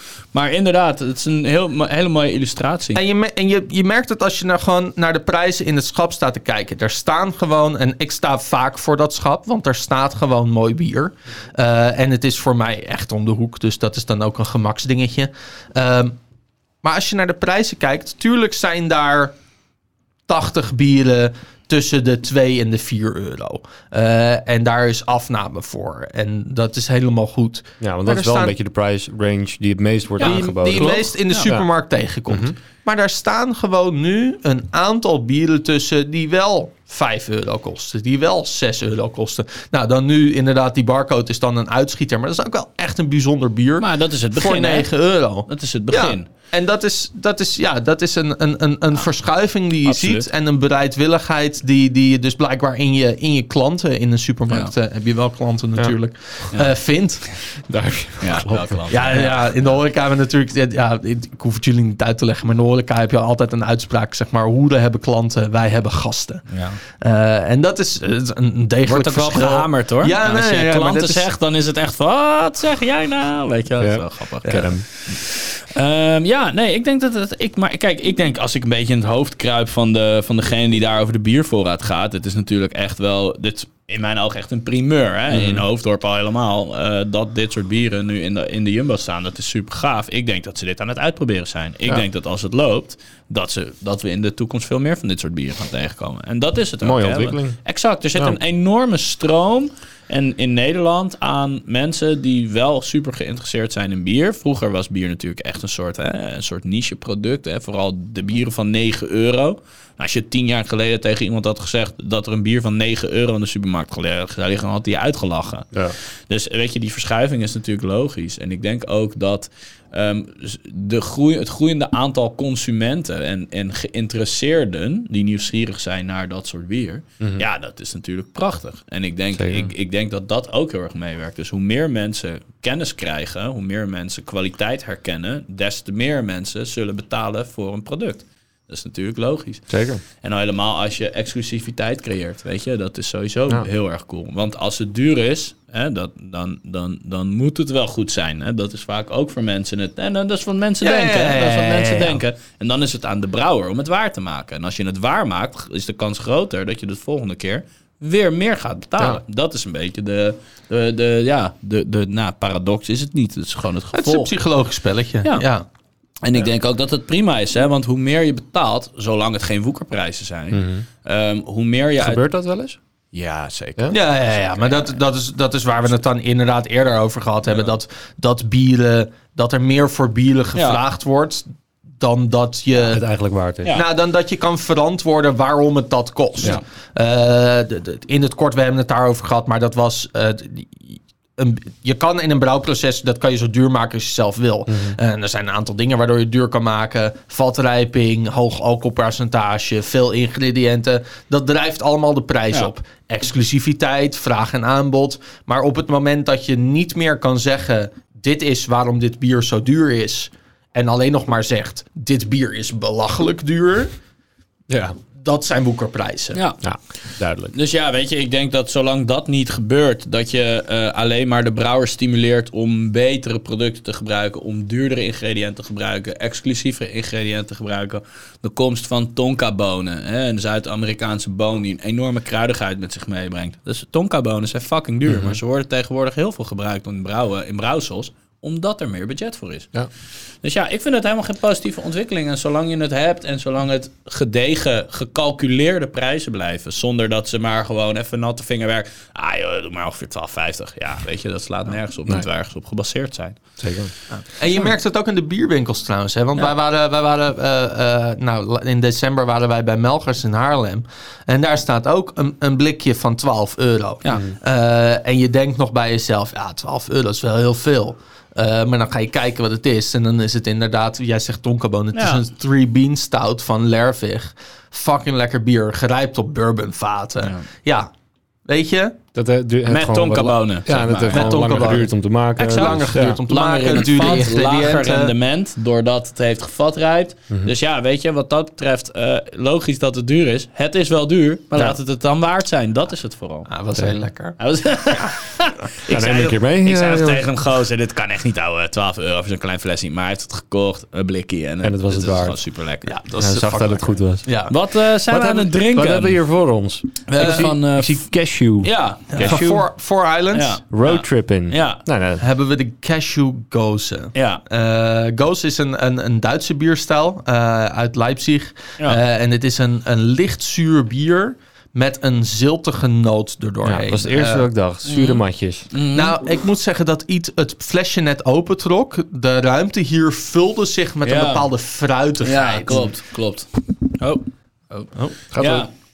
Maar inderdaad, het is een heel, mo- hele mooie illustratie. En, je, me- en je, je merkt het als je nou gewoon naar de prijzen in het schap staat te kijken. Daar staan gewoon, en ik sta vaak voor dat schap, want daar staat gewoon mooi bier. Eh, en het is voor mij echt om de hoek, dus dat is dan ook een gemaksdingetje. Ehm, maar als je naar de prijzen kijkt, tuurlijk zijn daar 80 bieren tussen de 2 en de 4 euro. Eh, en daar is afname voor. En dat is helemaal goed. Ja, want Maar dat is wel er een staan- beetje de price range die het meest wordt Ja, die, aangeboden. die je Klopt. meest in de Ja. Mhm. supermarkt tegenkomt. Maar daar staan gewoon nu een aantal bieren tussen die wel 5 euro kosten, die wel 6 euro kosten. Nou, dan nu inderdaad, die barcode is dan een uitschieter, maar dat is ook wel echt een bijzonder bier Maar dat is het voor begin. hè? 9 euro. Dat is het Ja, begin. en dat is, dat is, ja, dat is een, een, een, een verschuiving die je absoluut. ziet en een bereidwilligheid die, die je dus blijkbaar in je, in je klanten in een supermarkt, eh, heb je wel klanten natuurlijk, eh, vindt. Ja, wel klopt. Ja, ja, in de horeca hebben we natuurlijk... Ja, ik ik hoef het jullie niet uit te leggen, maar in de horeca heb je altijd een uitspraak. Zeg maar, hoeren hebben klanten, wij hebben gasten. Ja. Eh, en dat is eh, een degelijk Wordt er wel verschil. gehamerd hoor. Ja, En als nee, je ja, maar klanten dit is- zegt, dan is het echt van, wat zeg jij nou? Weet je, wel, dat is Ja. wel grappig. Ken hem. Ehm, ja, nee, ik denk dat het. Ik, maar kijk, ik denk als ik een beetje in het hoofd kruip van, de, van degene die daar over de biervoorraad gaat. Het is natuurlijk echt wel. Dit is in mijn ogen echt een primeur. Hè? Mhm. In Hoofddorp al helemaal. eh, dat dit soort bieren nu in de, in de jumbo staan. Dat is super gaaf. Ik denk dat ze dit aan het uitproberen zijn. Ik denk dat als het loopt, dat, ze, dat we in de toekomst veel meer van dit soort bieren gaan tegenkomen. En dat is het. ook, Mooie hè, want- ontwikkeling. Exact. Er zit een enorme stroom en in Nederland aan mensen die wel super geïnteresseerd zijn in bier. Vroeger was bier natuurlijk echt een soort, hè, een soort niche product. Hè, vooral de bieren van 9 euro. Nou, als je tien jaar geleden tegen iemand had gezegd dat er een bier van 9 euro in de supermarkt gele- zou liggen, dan had hij je uitgelachen. Ja. Dus weet je, die verschuiving is natuurlijk logisch. En ik denk ook dat ehm, s- de groei, het groeiende aantal consumenten en, en geïnteresseerden die nieuwsgierig zijn naar dat soort bier, ja, dat is natuurlijk prachtig. En ik denk, Zeker. ik, ik denk dat dat ook heel erg meewerkt. Dus hoe meer mensen kennis krijgen, hoe meer mensen kwaliteit herkennen, des te meer mensen zullen betalen voor een product. Dat is natuurlijk logisch. Zeker. En al helemaal als je exclusiviteit creëert, weet je, dat is sowieso heel erg cool. Want als het duur is, hè, dat, dan, dan, dan moet het wel goed zijn. Hè. Dat is vaak ook voor mensen het. En dat is wat mensen Ja, denken. ja, hè. dat is ja, wat ja, mensen ja. denken. En dan is het aan de brouwer om het waar te maken. En als je het waar maakt, is de kans groter dat je de volgende keer weer meer gaat betalen. Dat is een beetje de, de, de ja, de, de, nou, paradox is het niet. Het is gewoon het Het is een gevolg. psychologisch spelletje. Ja. Ja. En ik denk ook dat het prima is, hè? want hoe meer je betaalt, zolang het geen woekerprijzen zijn, ehm, hoe meer je uit... Mhm. Gebeurt dat wel eens? Ja, zeker. Ja? Ja, ja, ja, maar dat, dat, is, dat is waar we het dan inderdaad eerder over gehad hebben. Dat, dat, bieren, dat er meer voor bieren gevraagd wordt dan dat je... Het eigenlijk waard is. Ja. Nou, dan dat je kan verantwoorden waarom het dat kost. Ja. Eh, de- de- in het kort, we hebben het daarover gehad, maar dat was. eh, d- een, je kan in een brouwproces, dat kan je zo duur maken als je zelf wil. Mhm. En er zijn een aantal dingen waardoor je het duur kan maken. Vatrijping, hoog alcoholpercentage, veel ingrediënten. Dat drijft allemaal de prijs Ja. op. Exclusiviteit, vraag en aanbod. Maar op het moment dat je niet meer kan zeggen... dit is waarom dit bier zo duur is... en alleen nog maar zegt... dit bier is belachelijk duur... Ja. dat zijn woekerprijzen. Ja. Ja, duidelijk. Dus ja, weet je, ik denk dat zolang dat niet gebeurt, dat je eh, alleen maar de brouwer stimuleert om betere producten te gebruiken, om duurdere ingrediënten te gebruiken, exclusieve ingrediënten te gebruiken. De komst van tonkabonen, hè, een Zuid-Amerikaanse boon die een enorme kruidigheid met zich meebrengt. Dus tonkabonen zijn fucking duur, maar ze worden tegenwoordig heel veel gebruikt in, brouwen, in brouwsels omdat er meer budget voor is. Ja. Dus ja, ik vind het helemaal geen positieve ontwikkeling. En zolang je het hebt en zolang het gedegen, gecalculeerde prijzen blijven, zonder dat ze maar gewoon even natte vingerwerk. Ah joh, doe maar ongeveer 12,50. Ja, weet je, dat slaat nergens op. Moet ergens op gebaseerd zijn. Zeker. En je merkt het ook in de bierwinkels trouwens. Hè? Want wij waren, wij waren eh, eh, nou, la- in december waren wij bij Melgers in Haarlem. En daar staat ook een, een blikje van 12 euro. Ja. Eh, en je denkt nog bij jezelf, ja, 12 euro is wel heel veel. Eh, maar dan ga je kijken wat het is. En dan is het inderdaad, jij zegt tonkabon. Het Ja. is een three bean stout van Lervig. Fucking lekker bier. Gerijpt op bourbonvaten. Ja. weet je? Dat, eh, duurt- heeft Met gewoon wat la- tonkabonen, zeg Ja, maar. dat heeft Met gewoon langer tonkabonen. geduurd om te maken. Dus, Exact. Langer geduurd om te Langer maken. in het Dure vat, lager ingrediënten. rendement, doordat het heeft gevat rijpt. Dus ja, weet je, wat dat betreft, eh, logisch dat het duur is. Het is wel duur, maar laat het het dan waard zijn. Dat is het vooral. Ah, was heel lekker. Hij was- ik neem ik ook- een keer mee, Ik eh, zei ook joh. tegen hem, gozer, dit kan echt niet ouwe. 12 euro voor zo'n klein flesje. Maar hij heeft het gekocht, een blikje. En, eh, En het was het waard. super lekker. Ja, dat Ja, dus- was zag dat het goed was. Ja. Wat eh, zijn we aan het drinken? Wat hebben we hier voor ons? We hebben van... eh, ik zie cashew. ja, Van cashew. Four, Four Islands Ja, Roadtripping. Ja. Nou, nou, hebben we de Cashew Goze. ja. Eh Goos is een, een, een Duitse bierstijl eh, uit Leipzig. Ja. Eh, en het is een, een licht zuur bier met een ziltige noot erdoorheen. ja, dat was het eerste Eh, wat ik dacht. Zure matjes. nou, ik moet zeggen dat iets het flesje net opentrok. De ruimte hier vulde zich met een Ja. bepaalde fruitigheid. Ja, klopt, klopt. Oh. Gaat ja. ook.